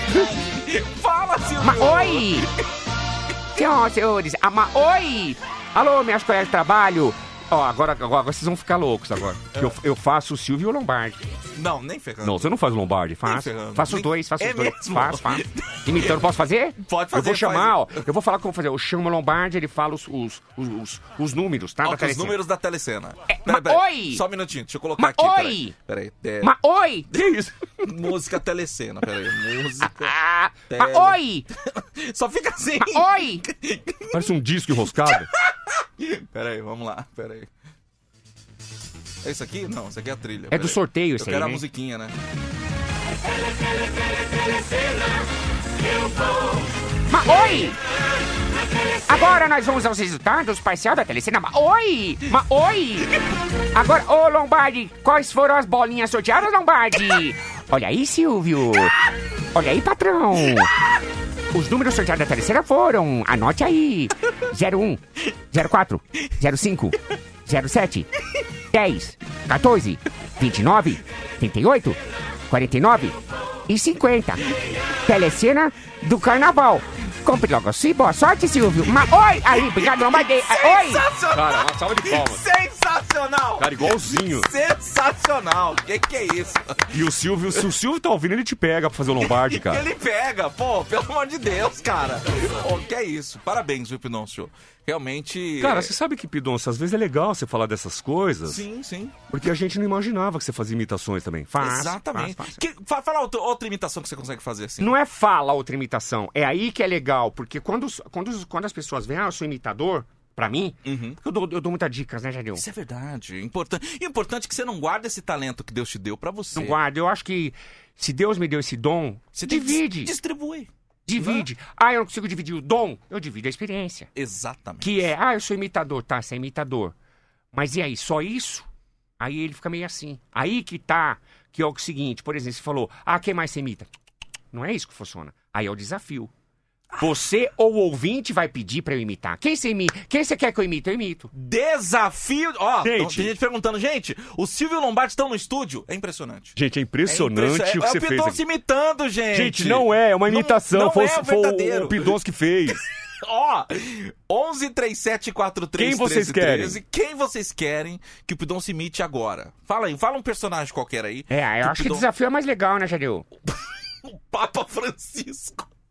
Fala, Silvio. Ma, oi. Senhoras e senhores, a ma, oi. Alô, minhas colegas de trabalho. Ó, agora, agora vocês vão ficar loucos agora. Que eu, eu faço o Silvio e o Lombardi. Não, nem ferrando. Não, você não faz o Lombardi, faz. ferrando. Faço os Nem- dois, faço É os dois. mesmo? Faz, faz. Imitando, posso fazer? Pode Eu vou fazer, chamar, faz. ó. Eu vou falar como fazer. Eu chamo o Lombardi, ele fala os, os, os, os, os números, Ó, tá? da com os telecena. números da telecena. É, ma- Peraí, peraí. oi! Só um minutinho, deixa eu colocar Ma- aqui. oi! Peraí. peraí. É, Ma, oi! Que isso? Música telecena, peraí. Música. Ma, tele- Ah, oi! Só fica assim. Ma, oi! Parece um disco enroscado. Peraí, vamos lá, peraí. É isso aqui? Não, isso aqui é a trilha. É peraí. do sorteio isso Eu aí, quero a né? musiquinha, né? Ma, oi! Agora nós vamos aos resultados parcial da telecena. Ma, oi! Ma, oi! Agora, ô Lombardi, quais foram as bolinhas sorteadas, Lombardi? Olha aí, Silvio! Olha aí, patrão! Os números sorteados da telecena foram, anote aí: 01, 04, 05, 07, 10, 14, 29, 38, 49 e 50. Telecena do Carnaval. Compre logo assim, boa sorte, Silvio. Ma oi! Aí, obrigado, não mandei. Ah, Oi! Sensacional! Cara, uma salva de palmas. Sensacional! Cara, igualzinho. Sensacional! Que que é isso? E o Silvio, se o Silvio tá ouvindo, ele te pega pra fazer o Lombardi, cara. Ele pega, pô, pelo amor de Deus, cara. Pô, que é isso? Parabéns, viu, Pinócio. Realmente. Cara, você sabe que, Pidonça, às vezes é legal você falar dessas coisas. Sim, sim. Porque a gente não imaginava que você fazia imitações também. Faz. Exatamente. faz, faz. Que- fa- fala outra, outra imitação que você consegue fazer assim. Não é fala outra imitação. É aí que é legal. Porque quando, os- quando, os- quando as pessoas veem, ah, eu sou imitador, pra mim, Uhum. porque eu dou, eu dou muitas dicas, né, Jadil? Isso é verdade. Importante. E o importante é que você não guarda esse talento que Deus te deu pra você. Não guarda. Eu acho que se Deus me deu esse dom, Você tem que divide. dis- distribui. Divide. Ah, eu não consigo dividir o dom. Eu divido a experiência. Exatamente. Que é, ah, eu sou imitador, tá, você é imitador. Mas e aí, só isso? Aí ele fica meio assim. Aí que tá, que é o seguinte, por exemplo, você falou, ah, quem mais você imita? Não é isso que funciona. Aí é o desafio. Você ou o ouvinte vai pedir pra eu imitar. Quem você, imi... quem você quer que eu imite? Eu imito. Desafio. Ó, Gente. tem gente perguntando, gente, o Silvio e o Lombardi estão no estúdio? É impressionante. Gente, é impressionante impressionante o que você fez. Pidon aqui. se imitando, gente. Gente, não é, é uma Não- imitação. não foi um é o foi verdadeiro. o Pidons que fez. Ó, 1137431313. Quem vocês querem? Quem vocês querem que o Pidon se imite agora? Fala aí, fala um personagem qualquer aí. É, eu acho que o desafio é mais legal, né, Jadeu? é O Papa Francisco.